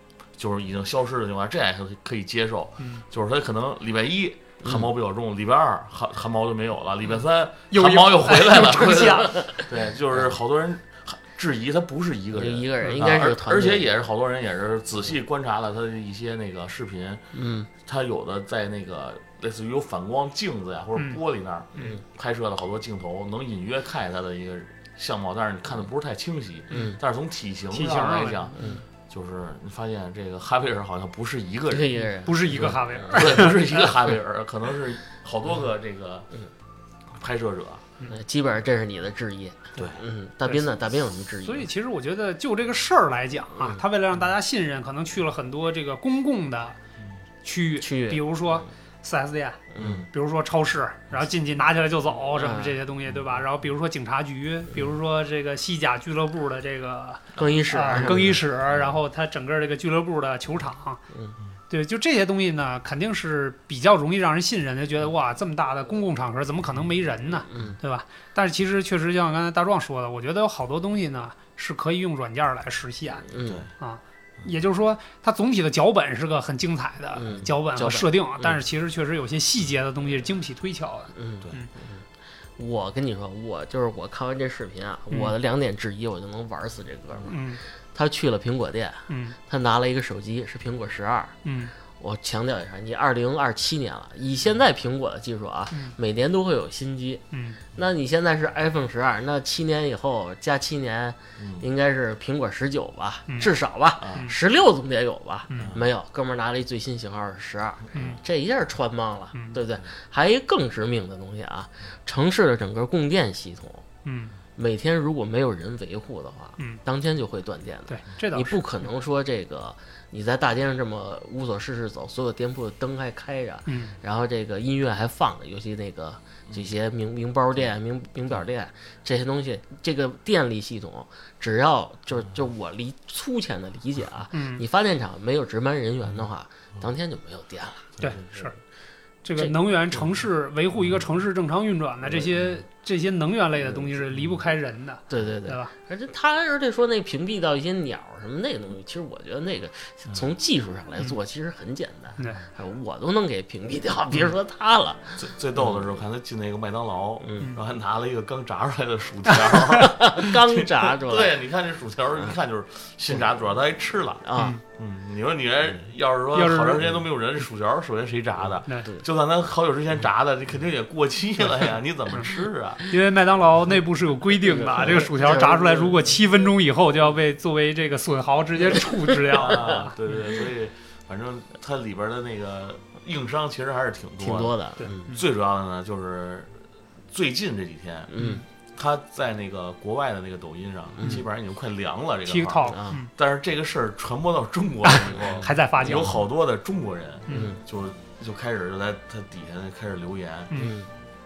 就是已经消失的情况下，这还可以可以接受。嗯就是他可能礼拜一汗毛比较重，礼拜二汗汗毛就没有了，礼拜三 又汗毛又回来了，出回现来了了。对，就是好多人质疑他不是一个就人一。个人，嗯应该啊是而个团而队且也是好多人也是仔细观察了他的一些那个视频，嗯他有的在那个类似于有反光镜子呀或者嗯玻璃那儿，嗯拍摄的好多镜头，能隐约看见他的一个相貌，但是你看的不是太清晰。嗯，但是从体型体型上上来来讲，嗯就是你发现这个哈维尔好像不是一个一个人，一个人，不是一个哈维尔。对，不是一个哈维尔，可能是好多个这个嗯拍摄者。呃基本上这是你的置业。对，嗯，大斌呢？大斌有什么置业？所以其实我觉得，就这个事儿来讲啊嗯，他为了让大家信任，可能去了很多这个公共的区域，区比域，如说 4S 店，嗯嗯，比如说超市，然后进去拿起来就走，什么嗯这些东西，对吧？然后比如说警察局，比如说这个西甲俱乐部的这个更衣室啊啊什么的，更衣室，然后它整个这个俱乐部的球场，嗯对，就这些东西呢，肯定是比较容易让人信任的，觉得哇，这么大的公共场合怎么可能没人呢，嗯对吧？但是其实确实就像刚才大壮说的，我觉得有好多东西呢是可以用软件来实现的，嗯也就是说，它总体的脚本是个很精彩的嗯脚本脚和本设定，但是其实确实有些细节的东西是经不起推敲的。嗯，对嗯我跟你说，我就是我看完这视频啊，嗯我的两点质疑我就能玩死这哥们儿。嗯他去了苹果店，嗯他拿了一个手机，是苹果十二。嗯我强调一下，你二零二七年了，以现在苹果的技术啊，嗯每年都会有新机。嗯，那你现在是 iPhone 十二，那七年以后加七年，嗯应该是苹果十九吧，嗯至少吧，啊，嗯十六总得有吧？嗯没有，哥们儿拿了一最新型号是十二，嗯这一下穿帮了，嗯对不对？还有一个更致命的东西啊，城市的整个供电系统，嗯每天如果没有人维护的话，嗯当天就会断电的。对，这倒你是不可能说这个你在大街上这么无所事事走，所有店铺的灯还开着，嗯然后这个音乐还放着，尤其那个这些名名包店、名名表店这些东西，这个电力系统，只要就是就我理粗浅的理解啊，嗯，你发电厂没有值班人员的话，当天就没有电了。对是。这个这能源城市维护一个城市正常运转的这些这些能源类的东西是离不开人的，对对对对，吧？而且他而且说那屏蔽到一些鸟儿什么那个东西，其实我觉得那个从技术上来做，其实很简单，嗯哎对，嗯我都能给屏蔽掉，别说他了。最最逗的是，我看他进那个麦当劳，嗯然后还拿了一个刚炸出来的薯条。嗯刚炸出来， 对，你看这薯条，一看就是新炸，主要他还吃了。啊，嗯，你说你这要是说要是好长时间都没有人，这薯条首先谁炸的？对对就算咱好久之前炸的，这肯定也过期了 呀，你怎么吃啊？因为麦当劳内部是有规定的，这个薯条炸出来，如果七分钟以后就要被作为这个损耗直接处置掉的。啊，对对，对所以反正它里边的那个硬伤其实还是挺多挺的。多的，对嗯最主要的呢，就是最近这几天，嗯他在那个国外的那个抖音上，基本上已经快凉了这个号。 TikTok 啊嗯但是这个事儿传播到中国了以后， 还在发酵有，好多的中国人嗯嗯就就开始就在他底下开始留言，嗯